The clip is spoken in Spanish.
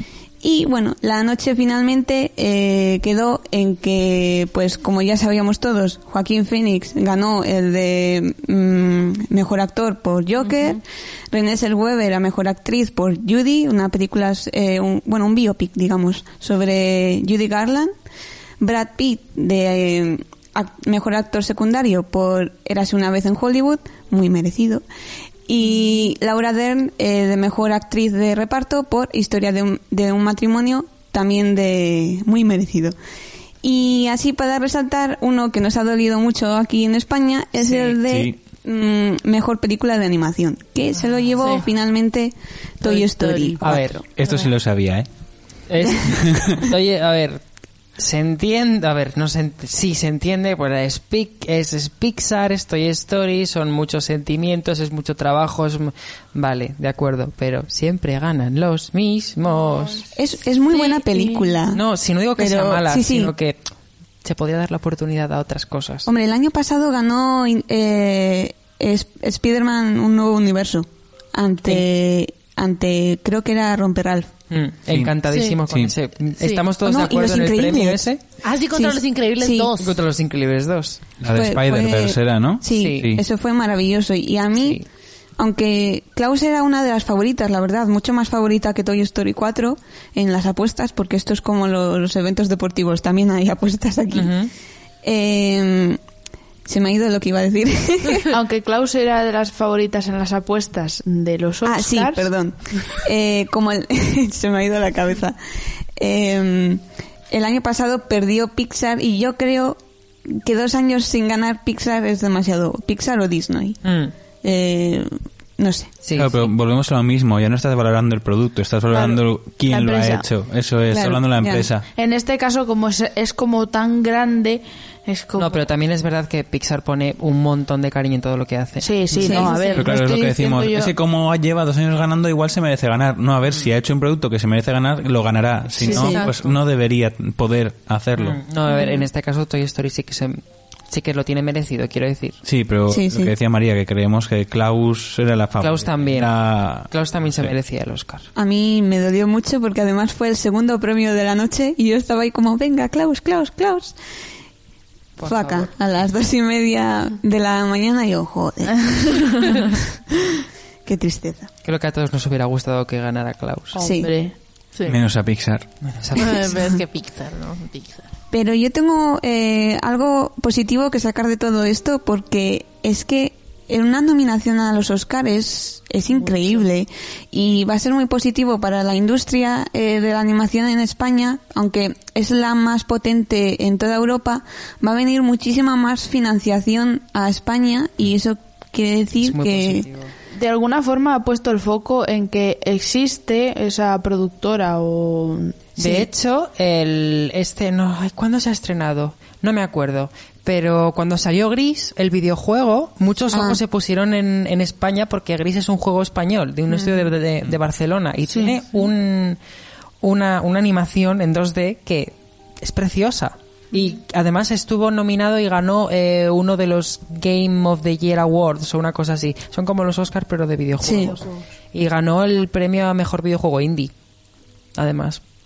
Y bueno, la noche finalmente eh, quedó en que, pues como ya sabíamos todos, Joaquín Phoenix ganó el de mm, Mejor Actor por Joker, René Zellweger a Mejor Actriz por Judy, una película, eh, un- bueno, un biopic, digamos, sobre Judy Garland, Brad Pitt de eh, ac- Mejor Actor Secundario por Érase una vez en Hollywood, muy merecido, y Laura Dern, eh, de mejor actriz de reparto por Historia de un, de un matrimonio, también de muy merecido. Y así para resaltar uno que nos ha dolido mucho aquí en España es el de mm, mejor película de animación, que se Ah, lo llevó sí. finalmente Toy Toy Story. Story. A ver, Esto sí lo sabía, ¿eh? es- oye, a ver, se entiende, a ver, no se ent- sí se entiende, pues es, Pic- es, es Pixar, es Toy Story, son muchos sentimientos, es mucho trabajo, es mu- vale, de acuerdo, pero siempre ganan los mismos. Es, es muy buena película. No, si no digo que Pero- sea mala, sí, sí. sino que se podría dar la oportunidad a otras cosas. Hombre, el año pasado ganó eh, es- Spider-Man un nuevo universo ante, ante creo que era Romperalf. Mm, Encantadísimo Sí. con Sí. ese. Estamos todos No, de y los acuerdo en el premio increíbles. ese. Ah, sí, contra Sí, los increíbles sí. dos. Contra los Increíbles 2. La de Fue- Spider-Verse fue- era, ¿no? Sí, Sí. eso fue maravilloso. Y a mí, Sí. aunque Klaus era una de las favoritas, la verdad, mucho más favorita que Toy Story 4 en las apuestas, porque esto es como lo- los eventos deportivos, también hay apuestas aquí. Ujú. Eh, se me ha ido lo que iba a decir. Aunque Klaus era de las favoritas en las apuestas de los ah, Oscars. sí, perdón. Eh, como el- se me ha ido la cabeza. Eh, el año pasado perdió Pixar y yo creo que dos años sin ganar Pixar es demasiado. Pixar o Disney. Mm, Eh, no sé. sí. Claro, pero volvemos a lo mismo. Ya no estás valorando el producto, estás valorando la quién lo ha empresa. hecho. Eso es, Claro, hablando de la ya. empresa. En este caso, como es, es como tan grande, es como... No, pero también es verdad que Pixar pone un montón de cariño en todo lo que hace. Sí, sí, Sí, no, a sí, ver. Pero claro, no es lo estoy que diciendo decimos. yo- Ese como lleva dos años ganando, igual se merece ganar. No, a ver, si ha hecho un producto que se merece ganar, lo ganará. Si Sí, no, sí. pues no debería poder hacerlo. Mm, No, a ver, en este caso Toy Story sí que se, sí que lo tiene merecido, quiero decir. Sí, pero Sí, lo sí. que decía María, que creemos que Klaus era la favorita. Klaus también. Era- Klaus también se Sí. merecía el Oscar. A mí me dolió mucho porque además fue el segundo premio de la noche y yo estaba ahí como, venga, Klaus, Klaus, Klaus. Por Flaca, favor. a las dos y media de la mañana yo, joder. Qué tristeza. Creo que a todos nos hubiera gustado que ganara Klaus. Sí. Hombre. Sí. Menos a Pixar. Bueno, esa- Eh, pero es que Pixar, ¿no? Pixar. Pero yo tengo eh, algo positivo que sacar de todo esto porque es que en una nominación a los Oscars es, es increíble y va a ser muy positivo para la industria eh, de la animación en España, aunque es la más potente en toda Europa, va a venir muchísima más financiación a España y eso quiere decir es muy que... positivo. De alguna forma ha puesto el foco en que existe esa productora o... De hecho, el este no, ay, ¿cuándo se ha estrenado? No me acuerdo. Pero cuando salió Gris, el videojuego, muchos Ah. ojos se pusieron en, en España porque Gris es un juego español de un estudio de, de- de Barcelona y tiene un, una, una animación en 2D que es preciosa. Y además estuvo nominado y ganó eh, uno de los Game of the Year Awards o una cosa así. Son como los Oscars pero de videojuegos. Y ganó el premio a mejor videojuego indie además.